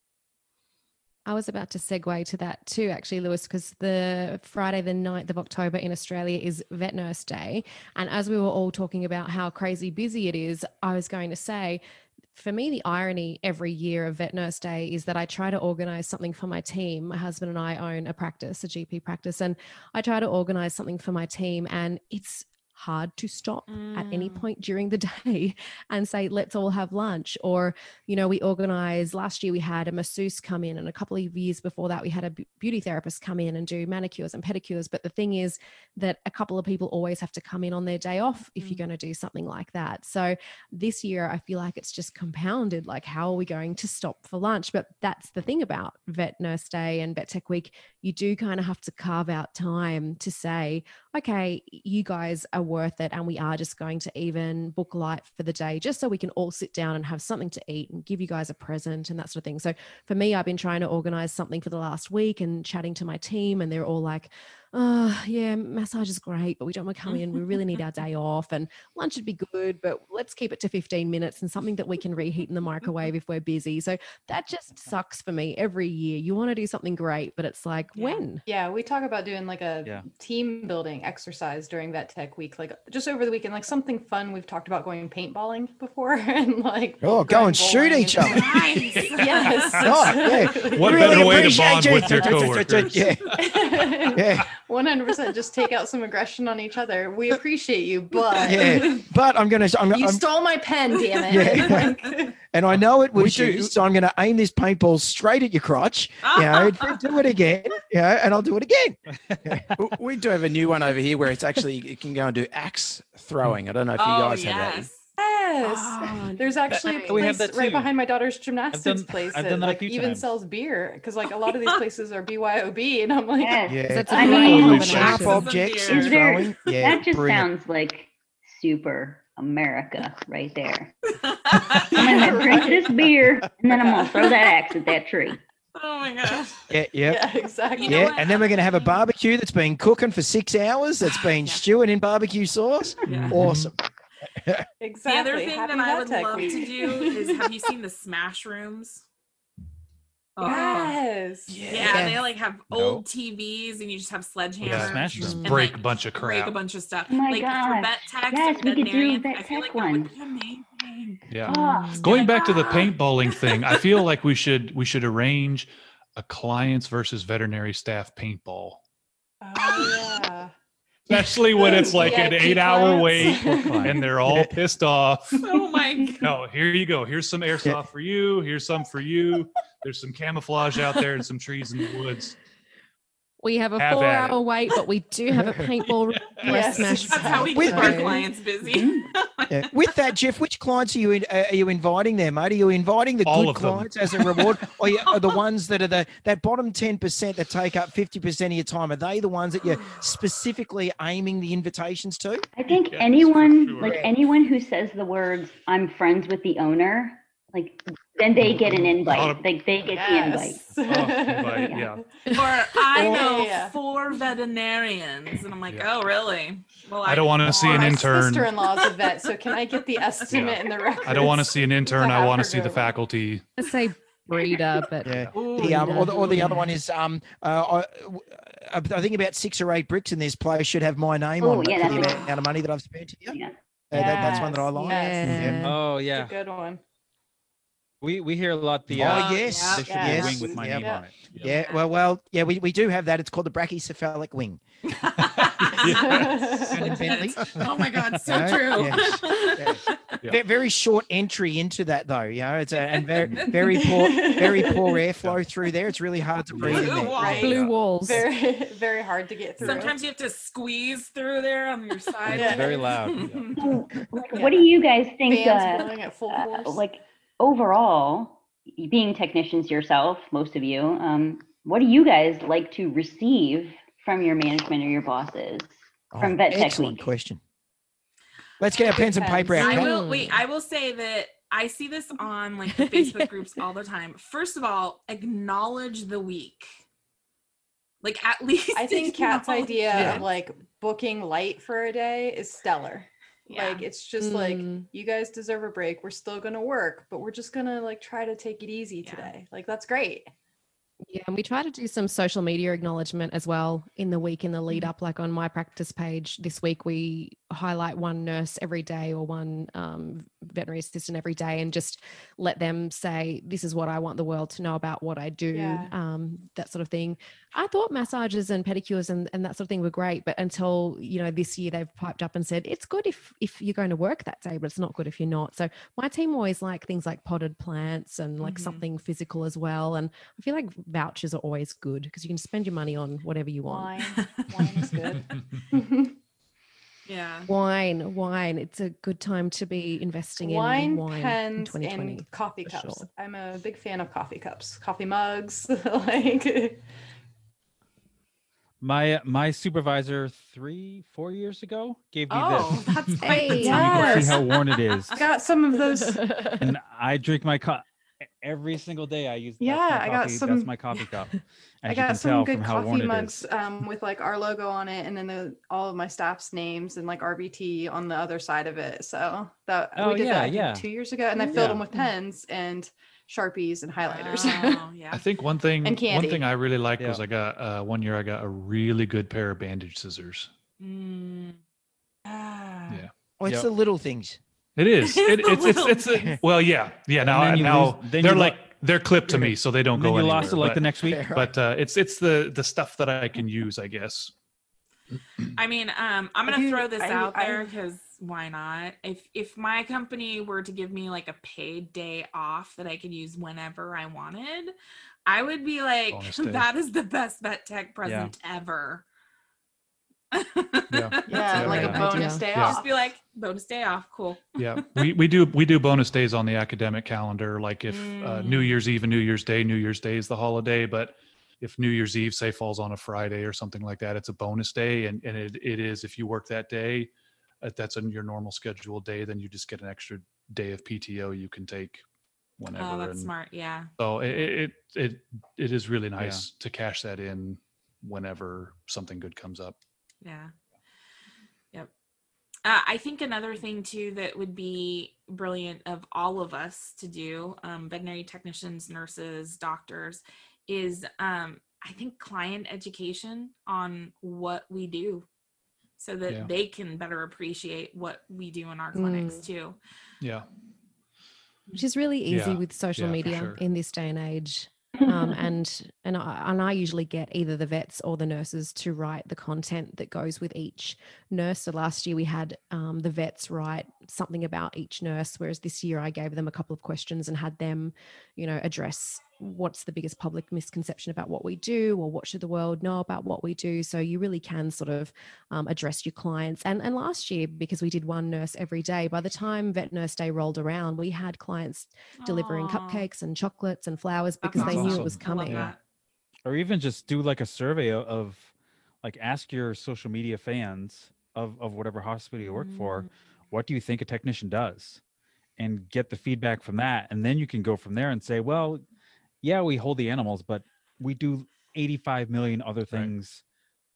I was about to segue to that too, actually, Lewis, because the Friday, the 9th of October in Australia is Vet Nurse Day. And as we were all talking about how crazy busy it is, I was going to say, for me, the irony every year of Vet Nurse Day is that I try to organize something for my team. My husband and I own a practice, a GP practice, and I try to organize something for my team. And it's hard to stop at any Mm. point during the day and say let's all have lunch. Or you know we organized last year we had a masseuse come in and a couple of years before that we had a beauty therapist come in and do manicures and pedicures. But the thing is that a couple of people always have to come in on their day off if you're Mm. going to do something like that. So this year i feel like it's just compounded like how are we going to stop for lunch? But that's the thing about vet nurse day and vet tech week. You do kind of have to carve out time to say okay, you guys are worth it. And we are just going to even book light for the day just so we can all sit down and have something to eat and give you guys a present and that sort of thing. So for me, I've been trying to organize something for the last week and chatting to my team, and they're all like, uh, yeah, massage is great, but we don't want to come in. We really need our day off, and lunch would be good, but let's keep it to 15 minutes and something that we can reheat in the microwave if we're busy. So that just sucks for me every year. You want to do something great, but it's like, Yeah. when? Yeah, we talk about doing like a Yeah. team building exercise during Vet Tech Week, like just over the weekend, like something fun. We've talked about going paintballing before and like Oh, go and shoot each other. Nice. yes. Oh, yeah. exactly. What Really better way to bond you. with your coworkers? Yeah, yeah, One hundred percent. Just take out some aggression on each other. We appreciate you, but yeah. But I'm gonna. I'm, you I'm, stole my pen, damn it. Yeah. Like- and I know it We was you, do- so I'm gonna aim this paintball straight at your crotch. You know, do it again. You know, and I'll do it again. We do have a new one over here where it's actually you can go and do axe throwing. I don't know if you Oh, guys have that. Yes. Yes. Oh, There's actually a place We have that right behind my daughter's gymnastics done- place I've that, that like even times. sells beer because like a lot of these places are BYOB and I'm like Yes. Yeah. That's a I mean- Little combination. sharp is objects and there- Yeah, that just brilliant. sounds like super America right there. I'm gonna drink this beer and then I'm gonna throw that axe at that tree. oh my gosh. Yeah, yeah. yeah exactly You know yeah, what? and then we're going to have a barbecue that's been cooking for six hours. That's been Yeah. stewing in barbecue sauce. Yeah. Awesome. The other thing Happy that I would Tech love to do is have you seen the Smash Rooms? Oh. yes Yeah, they like have No. old TVs and you just have sledgehammers. Yeah, Smash just and, break like, a bunch of crap. break a bunch of stuff. Oh my like for gosh. vet techs Yes, we could do veterinarians, vet I feel tech like that would one. be amazing. Yeah. Oh, Going back to the paintballing thing, I feel like we should we should arrange a clients versus veterinary staff paintball. oh yeah Especially when it's like an VIP eight hour wait and they're all pissed off. Oh my god. No, here you go. Here's some airsoft for you. Here's some for you. There's some camouflage out there and some trees in the woods. We have a Have four at it. hour wait, but we do have a paintball room Yes. smash. That's how we With- keep our So- clients busy. Mm. Yeah. With that, Jeff, which clients are you in, uh, are you inviting there, mate? Are you inviting the All good clients as a reward, or you, are the ones that are the that bottom ten percent that take up fifty percent of your time? Are they the ones that you're specifically aiming the invitations to? I think Yes, for anyone, sure. like anyone who says the words "I'm friends with the owner," like then they get an invite. Auto- Like they get the invite. yes. Oh, invite, yeah. Or I know yeah. four veterinarians, and I'm like, Yeah. oh really? Well, I don't want to see an my intern. sister-in-law's a vet so can i get the estimate and the records I don't want to see an intern. I want to see the go. faculty. I say breeder, but Yeah. Ooh, The, um, or, the, or the other one is um, uh, I, I think about six or eight bricks in this place should have my name Oh, on it yeah, for the that's- amount of money that I've spent here. Yeah. Uh, that, that's one that I like. yes. Yeah. Oh yeah, a good one we we hear a lot. The Oh, uh, yes, they should yes. be wing with my Yep. name on it. Yeah, well, well, yeah, we, we do have that. It's called the brachycephalic wing. Bentley. oh my god, so No, true. yes, Yeah. Ve- Very short entry into that, though. You know, it's a and very very poor very poor airflow through there. It's really hard to breathe in Blue there. wall. Right. blue walls. very very hard to get through Sometimes you have to squeeze through there on your side. It's very loud. So, what do you guys think? fans Uh, at full uh, like overall, being technicians yourself, most of you, um, what do you guys like to receive from your management or your bosses? From Vet Tech Oh, excellent Week. question. Let's get our pens and paper out. I will wait. I will say that I see this on like the Facebook groups all the time. First of all, acknowledge the week. Like at least i think kat's idea it. of like booking light for a day is stellar Yeah. like it's just like Mm. you guys deserve a break we're still gonna work but we're just gonna like try to take it easy Yeah. today like that's great Yeah, and we try to do some social media acknowledgement as well in the week in the lead up. Like on my practice page this week, we highlight one nurse every day or one um, veterinary assistant every day and just let them say, This is what I want the world to know about what I do, Yeah. um, that sort of thing. I thought massages and pedicures and, and that sort of thing were great, but until you know this year they've piped up and said it's good if if you're going to work that day, but it's not good if you're not. So my team always like things like potted plants and like Mhm. something physical as well. And I feel like vouchers are always good because you can spend your money on whatever you want. wine wine is good Yeah. Wine, wine. It's a good time to be investing wine, in wine in pens 2020. and coffee cups sure. i'm a big fan of coffee cups coffee mugs like My my supervisor three four years ago gave me this. Oh, this. that's quite Hey. the So you can see how worn it is. i got some of those and I drink my co- every single day I use. Yeah, that's my I got coffee, some- That's my coffee cup. As I you got can some tell good from coffee it mugs um, with like our logo on it, and then the, all of my staff's names and like RBT on the other side of it. So that Oh, we did yeah, that I think, yeah. two years ago, and I filled Yeah. them with pens and sharpies and highlighters. Oh, yeah. I think one thing And one thing I really liked was I got uh, one year I got a really good pair of bandage scissors. Mm. Ah. Yeah. Oh, it's Yep. the little things. It is. It's It, the it's it's it's a, well, yeah, yeah. Now then you now lose- then they're you lo- like they're clipped to me, so they don't go then you anywhere. lost it like but, the next week. but uh, it's it's the the stuff that I can use, I guess. I mean, um, I'm gonna do- throw this I- out I- there because why not? If if my company were to give me like a paid day off that I could use whenever I wanted, I would be like, that is the best vet tech present ever. Yeah. yeah, a like a bonus day Yeah. off. Just be like, bonus day off, cool. Yeah, we, we do we do bonus days on the academic calendar. Like if uh, New Mm. Year's Eve and New Year's Day, New Year's Day is the holiday, but if New Year's Eve say falls on a Friday or something like that, it's a bonus day, and and it, it is if you work that day, uh, that's on your normal scheduled day, then you just get an extra day of PTO you can take whenever. Oh, that's and smart. Yeah. So it it it it is really nice to cash that in whenever something good comes up. Yeah. Yep. Uh, I think another thing too that would be brilliant of all of us to do, um, veterinary technicians, nurses, doctors, is um, I think client education on what we do, so that Yeah. they can better appreciate what we do in our clinics too. Yeah. which is really easy Yeah, with social yeah, media sure. in this day and age. Um, and and I, and I usually get either the vets or the nurses to write the content that goes with each nurse. So last year we had um, the vets write something about each nurse, whereas this year I gave them a couple of questions and had them, you know, address what's the biggest public misconception about what we do or what should the world know about what we do. So you really can sort of um, address your clients. And and last year because we did one nurse every day, by the time Vet Nurse Day rolled around, we had clients delivering cupcakes and chocolates and flowers that's because they knew it was coming. that. or even just do like a survey of like ask your social media fans of of whatever hospital you work for Mm. what do you think a technician does and get the feedback from that and then you can go from there and say well yeah we hold the animals but we do 85 million other things